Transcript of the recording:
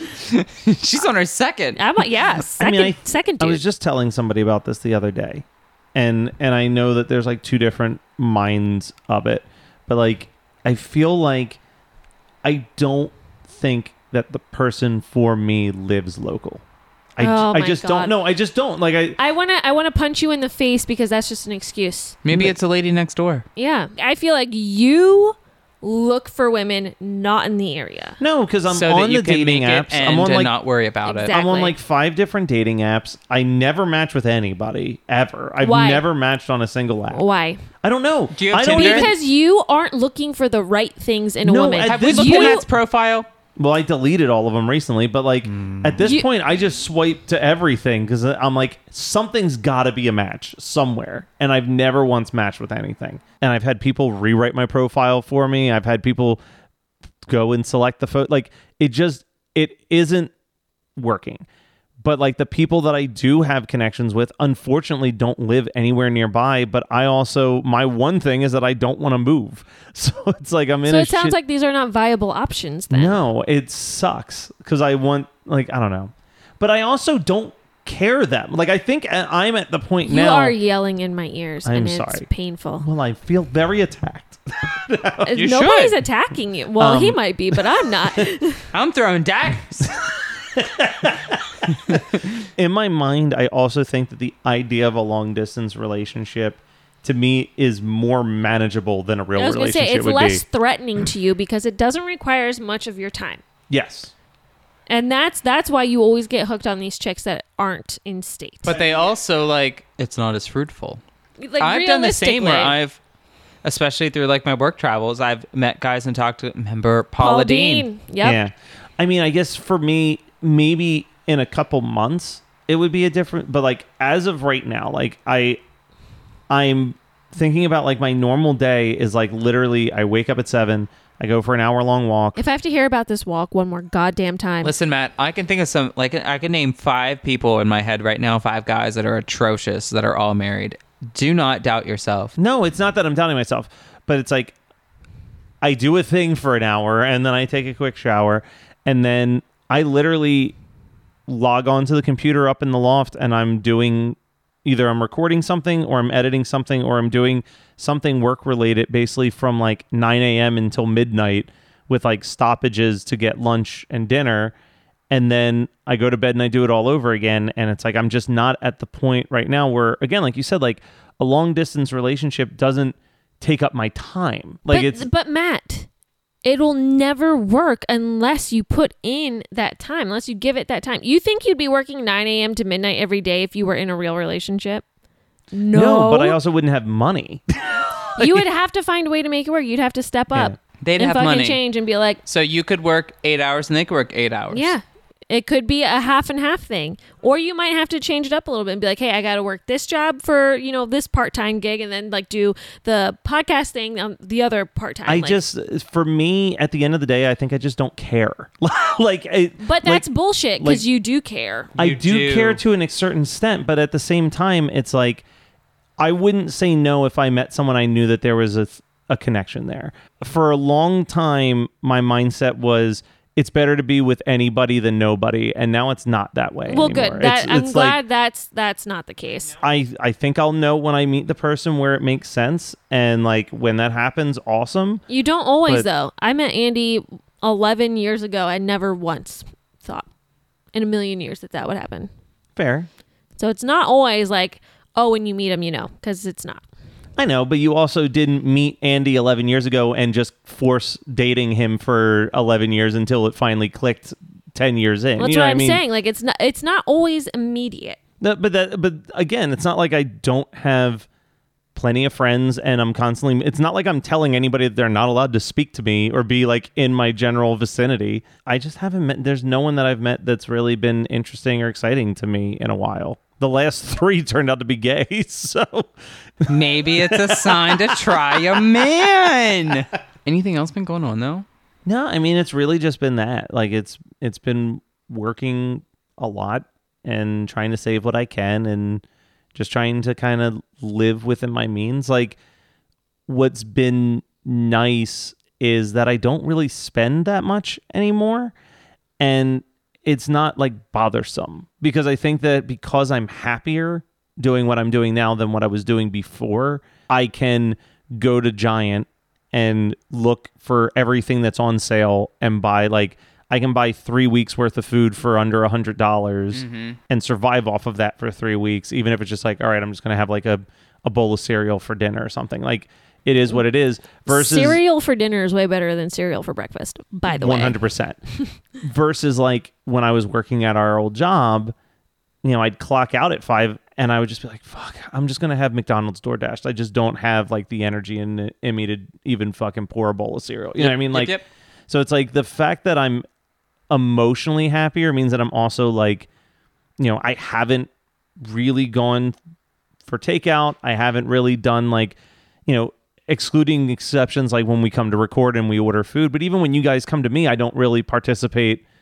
She's on her second. I'm like, yeah, second, second I dude. was just telling somebody about this the other day, and and I know that there's like two different minds of it, but like I feel like I don't think that the person for me lives local. I, Oh I my just God. don't know. I just don't like I. I wanna I wanna punch you in the face because that's just an excuse. Maybe it's a lady next door. Yeah, I feel like you look for women not in the area. No, because I'm so on that you the can dating make apps. it and I'm on to like not worry about it. Exactly. I'm on like five different dating apps. I never match with anybody ever. I've Why? never matched on a single app. Why? I don't know. Do you have I don't Tinder? even- Because you aren't looking for the right things in a No, woman. at Have we this looked point- at Matt's profile? well, I deleted all of them recently, but like at this You- point, I just swipe to everything because I'm like something's got to be a match somewhere, and I've never once matched with anything. And I've had people rewrite my profile for me. I've had people go and select the photo. Like it just it isn't working. But like the people that I do have connections with, unfortunately, don't live anywhere nearby. But I also my one thing is that I don't want to move, so it's like I'm in. so a it sounds shit- like these are not viable options then. no, it sucks because I want like I don't know, but I also don't care that. Like I think I- I'm at the point You now. are yelling in my ears, I'm and it's sorry. painful. well, I feel very attacked. You Nobody's should. attacking you. Well, he Um, might be, but I'm not. I'm throwing daggers. In my mind, I also think that the idea of a long distance relationship to me is more manageable than a real I was going to relationship say it's would less be. threatening to you because it doesn't require as much of your time. Yes. And that's that's why you always get hooked on these chicks that aren't in state. but they also like it's not as fruitful. like, I've done the same where realistically, I've, especially through like my work travels, I've met guys and talked to. Remember Paula, Paula Dean? Dean. Yep. Yeah. I mean, I guess for me, maybe in a couple months it would be a different but like as of right now, like I I'm thinking about like my normal day is like literally I wake up at seven, I go for an hour long walk. If I have to hear about this walk one more goddamn time, Listen, Matt, I can think of some like I can name five people in my head right now, five guys that are atrocious that are all married. Do not doubt yourself. No, it's not that I'm doubting myself, but it's like I do a thing for an hour and then I take a quick shower and then I literally log on to the computer up in the loft and I'm doing either I'm recording something or I'm editing something or I'm doing something work related basically from like 9 a.m. until midnight with like stoppages to get lunch and dinner. And then I go to bed and I do it all over again. And it's like I'm just not at the point right now where, again, like you said, like a long distance relationship doesn't take up my time. Like but, it's but Matt, it'll never work unless you put in that time, unless you give it that time. You think you'd be working 9 a.m. to midnight every day if you were in a real relationship? No, no, but I also wouldn't have money. you would have to find a way to make it work. You'd have to step up. They'd and have fucking money. change and be like, So you could work eight hours and they could work eight hours. yeah, it could be a half and half thing, or you might have to change it up a little bit and be like, hey, I got to work this job for you know this part time gig, and then like do the podcast thing on the other part time. I just, for me, at the end of the day, I think I just don't care. like, I, but that's bullshit because like- you do care. I You do, do. care to an ex- certain extent, but at the same time, it's like I wouldn't say no if I met someone I knew that there was a, th- a connection there. For a long time, my mindset was it's better to be with anybody than nobody. And now it's not that way. Well, anymore. good. That, It's- I'm it's like- glad that's that's not the case. I I think I'll know when I meet the person where it makes sense, and like when that happens, awesome. You don't always But- though. I met Andy 11 years ago. I never once thought in a million years that that would happen. Fair, So it's not always like, oh, when you meet him, you know, because it's not. I know, but you also didn't meet Andy 11 years ago and just force dating him for 11 years until it finally clicked 10 years in. Well, that's you know what I I'm mean? saying. Like it's not it's not always immediate. That- but that, but again, it's not like I don't have plenty of friends and I'm constantly it's not like I'm telling anybody that they're not allowed to speak to me or be like in my general vicinity. I just haven't met there's no one that I've met that's really been interesting or exciting to me in a while. The last 3 turned out to be gay, so Maybe it's a sign to try a man. Anything else been going on though? No, I mean it's really just been that. Like it's it's been working a lot and trying to save what I can and just trying to kind of live within my means. Like what's been nice is that I don't really spend that much anymore and it's not like bothersome because I think that because I'm happier doing what I'm doing now than what I was doing before, I can go to Giant and look for everything that's on sale and buy like I can buy three weeks worth of food for under a hundred dollars and survive off of that for three weeks, even if it's just like, all right, I'm just gonna have like a, a bowl of cereal for dinner or something. Like it is what it is. Versus cereal for dinner is way better than cereal for breakfast. By the one way, hundred percent. Versus like when I was working at our old job, you know, I'd clock out at five, and I would just be like, "Fuck, I'm just gonna have McDonald's DoorDash." I just don't have like the energy in, in me to even fucking pour a bowl of cereal. You know what I mean? yep, Like, yep. so it's like the fact that I'm emotionally happier means that I'm also like, you know, I haven't really gone for takeout. I haven't really done like, you know, excluding exceptions like when we come to record and we order food. But even when you guys come to me, I don't really participate